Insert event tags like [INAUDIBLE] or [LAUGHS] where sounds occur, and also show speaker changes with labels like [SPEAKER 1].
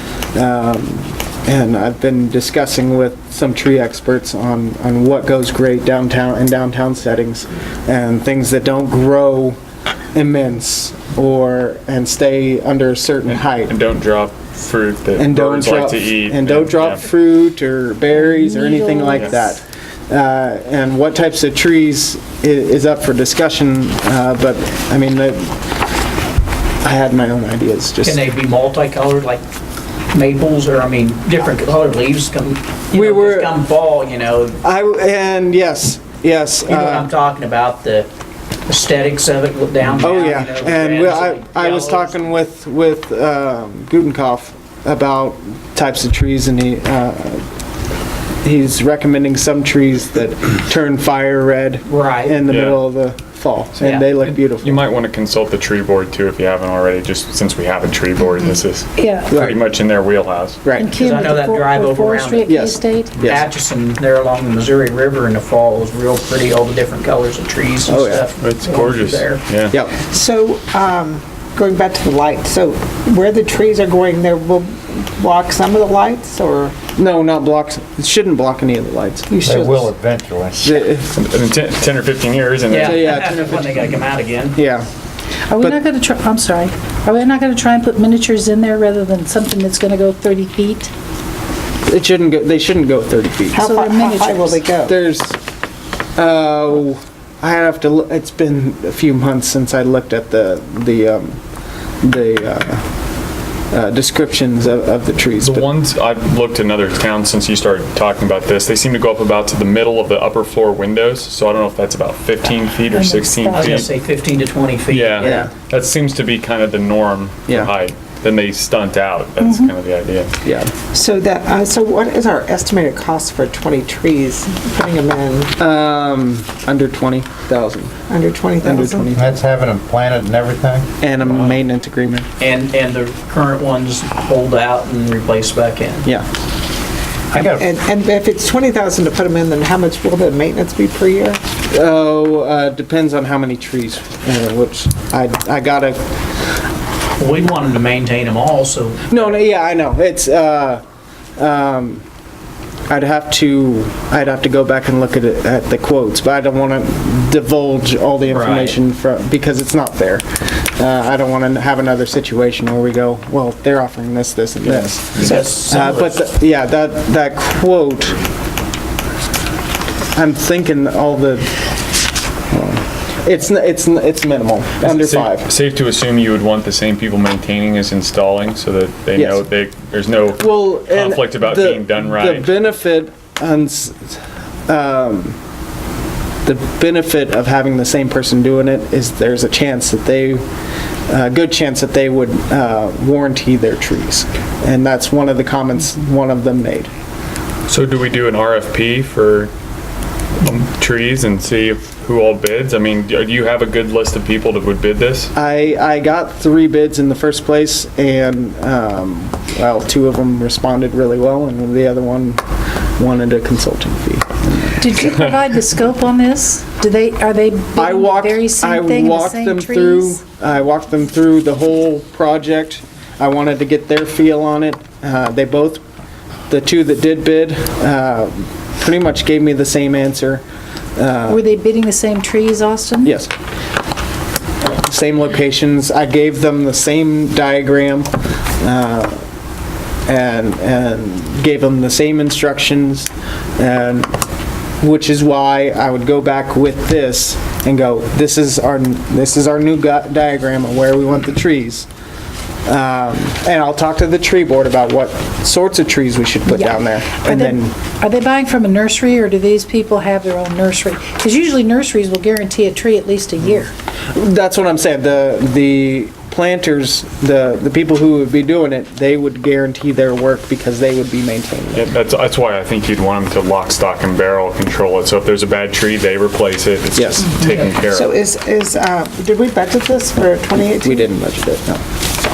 [SPEAKER 1] um, and I've been discussing with some tree experts on, on what goes great downtown, in downtown settings, and things that don't grow immense or, and stay under a certain height.
[SPEAKER 2] And don't drop fruit that
[SPEAKER 1] and don't
[SPEAKER 2] birds like
[SPEAKER 1] drop
[SPEAKER 2] to eat.
[SPEAKER 1] and don't drop
[SPEAKER 2] yeah.
[SPEAKER 1] fruit or berries or anything like
[SPEAKER 2] Yes.
[SPEAKER 1] that. Uh, and what types of trees i- is up for discussion, uh, but I mean, the- I had my own ideas. Just
[SPEAKER 3] Can they be multicolored, like maples, or, I mean, different colored leaves come, you
[SPEAKER 1] We
[SPEAKER 3] know,
[SPEAKER 1] were-
[SPEAKER 3] just come fall, you know? You
[SPEAKER 1] I w- and yes, yes.
[SPEAKER 3] know what I'm
[SPEAKER 1] Uh,
[SPEAKER 3] talking about, the aesthetics of it look down.
[SPEAKER 1] oh yeah, and we, I I was talking with with um, Gutenkauf about types of trees, and he. Uh, He's recommending some trees that turn fire red
[SPEAKER 3] Right.
[SPEAKER 1] in the
[SPEAKER 2] Yeah.
[SPEAKER 1] middle of the fall, and
[SPEAKER 3] Yeah.
[SPEAKER 1] they look beautiful.
[SPEAKER 2] You might want to consult the tree board too if you haven't already, just since we have a tree board, this is
[SPEAKER 4] Yeah.
[SPEAKER 2] pretty much in their wheelhouse.
[SPEAKER 4] And
[SPEAKER 1] Right.
[SPEAKER 4] Kim,
[SPEAKER 3] I know
[SPEAKER 4] with the
[SPEAKER 3] that
[SPEAKER 4] for-
[SPEAKER 3] drive
[SPEAKER 4] with
[SPEAKER 3] over around
[SPEAKER 4] forestry
[SPEAKER 3] it.
[SPEAKER 4] at K
[SPEAKER 1] Yes.
[SPEAKER 4] State,
[SPEAKER 1] Yes.
[SPEAKER 3] Atchison, there along the Missouri River in the fall is real pretty, all the different colors of trees and
[SPEAKER 1] Oh, yeah.
[SPEAKER 3] stuff.
[SPEAKER 2] It's
[SPEAKER 3] going
[SPEAKER 2] gorgeous.
[SPEAKER 3] through there.
[SPEAKER 2] Yeah.
[SPEAKER 1] Yep.
[SPEAKER 5] So, um, going back to the light, so where the trees are going, there will block some of the lights, or
[SPEAKER 1] No, not blocks. It shouldn't block any of the lights.
[SPEAKER 5] you should?
[SPEAKER 6] They will eventually.
[SPEAKER 1] The-
[SPEAKER 2] In 10 10 or 15 years and
[SPEAKER 1] Yeah,
[SPEAKER 2] then
[SPEAKER 1] yeah, ten or
[SPEAKER 3] Yeah, [LAUGHS] when they gotta come out again.
[SPEAKER 1] Yeah.
[SPEAKER 4] Are we
[SPEAKER 1] But-
[SPEAKER 4] not going to try, I'm sorry, are we not going to try and put miniatures in there rather than something that's going to go 30 feet?
[SPEAKER 1] It shouldn't go, they shouldn't go 30 feet.
[SPEAKER 5] How
[SPEAKER 4] So
[SPEAKER 5] far,
[SPEAKER 4] they're
[SPEAKER 5] how high will they go?
[SPEAKER 1] There's, uh, I have to, loo- it's been a few months since I looked at the, the, um, the, uh, uh, descriptions of, of the trees.
[SPEAKER 2] The
[SPEAKER 1] but-
[SPEAKER 2] ones, I've looked in other towns since you started talking about this, they seem to go up about to the middle of the upper floor windows, so I don't know if that's about 15 feet or
[SPEAKER 4] And
[SPEAKER 2] 16
[SPEAKER 4] it's-
[SPEAKER 3] I was gonna
[SPEAKER 2] feet.
[SPEAKER 3] say 15 to 20 feet.
[SPEAKER 1] Yeah.
[SPEAKER 2] Yeah, that seems to be kind of the norm
[SPEAKER 1] Yeah.
[SPEAKER 2] for height. Then they stunt out. That's kind of the idea.
[SPEAKER 1] Yeah.
[SPEAKER 5] So that, uh, so what is our estimated cost for 20 trees, putting them in, Uh,
[SPEAKER 1] Um, under 20,000.
[SPEAKER 5] under
[SPEAKER 1] Under
[SPEAKER 5] 20,000?
[SPEAKER 1] 20.
[SPEAKER 6] That's having them planted and everything.
[SPEAKER 1] And a maintenance agreement.
[SPEAKER 3] And, and the current ones hold out and replaced back in.
[SPEAKER 1] Yeah.
[SPEAKER 6] I got,
[SPEAKER 5] And, and if it's 20,000 to put them in, then how much will the maintenance be per year?
[SPEAKER 1] Oh, uh, depends on how many trees, uh, which I, I gotta
[SPEAKER 3] We want them to maintain them all, so
[SPEAKER 1] No, no, yeah, I know. It's, uh, um, I'd have to, I'd have to go back and look at it, at the quotes, but I don't want to divulge all the
[SPEAKER 3] Right.
[SPEAKER 1] information from, because it's not fair. Uh, I don't want to have another situation where we go, well, they're offering this, this, and this.
[SPEAKER 3] that's
[SPEAKER 1] Uh,
[SPEAKER 3] some
[SPEAKER 1] but,
[SPEAKER 3] of it.
[SPEAKER 1] the- yeah, that, that quote, I'm thinking all the, it's, n- it's, n- it's minimal, under
[SPEAKER 2] Sa-
[SPEAKER 1] five.
[SPEAKER 2] Safe to assume you would want the same people maintaining as installing, so that they
[SPEAKER 1] Yes.
[SPEAKER 2] know they, there's no,
[SPEAKER 1] well, and
[SPEAKER 2] conflict about
[SPEAKER 1] the-
[SPEAKER 2] being done right.
[SPEAKER 1] The benefit and s- um, the benefit of having the same person doing it is there's a chance that they, a good chance that they would uh, warranty their trees, and that's one of the comments one of them made.
[SPEAKER 2] so do we do an RFP for um, trees and see if- who all bids? I mean, do you have a good list of people that would bid this?
[SPEAKER 1] I, I got three bids in the first place, and, um, well, two of them responded really well, and the other one wanted a consulting fee. [LAUGHS]
[SPEAKER 4] Did you provide the scope on this? Do they, are they
[SPEAKER 1] I
[SPEAKER 4] bidding the
[SPEAKER 1] walked,
[SPEAKER 4] very same
[SPEAKER 1] I
[SPEAKER 4] thing, and the
[SPEAKER 1] walked them
[SPEAKER 4] same
[SPEAKER 1] through,
[SPEAKER 4] trees?
[SPEAKER 1] I walked them through the whole project. I wanted to get their feel on it. Uh, They both, the two that did bid, uh, pretty much gave me the same answer. uh,
[SPEAKER 4] Were they bidding the same trees, Austin?
[SPEAKER 1] Yes. Same locations. I gave them the same diagram uh, and, and gave them the same instructions. And, which is why I would go back with this and go, this is our, this is our new gu- diagram of where we want the trees. Um, And I'll talk to the tree board about what sorts of trees we should put
[SPEAKER 4] Yeah.
[SPEAKER 1] down there.
[SPEAKER 4] Are
[SPEAKER 1] And
[SPEAKER 4] they-
[SPEAKER 1] then,
[SPEAKER 4] Are they buying from a nursery, or do these people have their own nursery? Because usually nurseries will guarantee a tree at least a year.
[SPEAKER 1] That's what I'm saying, the, the planters, the, the people who would be doing it, they would guarantee their work because they would be maintaining it.
[SPEAKER 2] Yeah, that's, that's why I think you'd want them to lock, stock, and barrel control it. So if there's a bad tree, they replace it. It's
[SPEAKER 1] Yes.
[SPEAKER 2] just taken care
[SPEAKER 5] So
[SPEAKER 2] of.
[SPEAKER 5] is, is, uh, did we budget this for 2018?
[SPEAKER 1] We didn't budget it, no.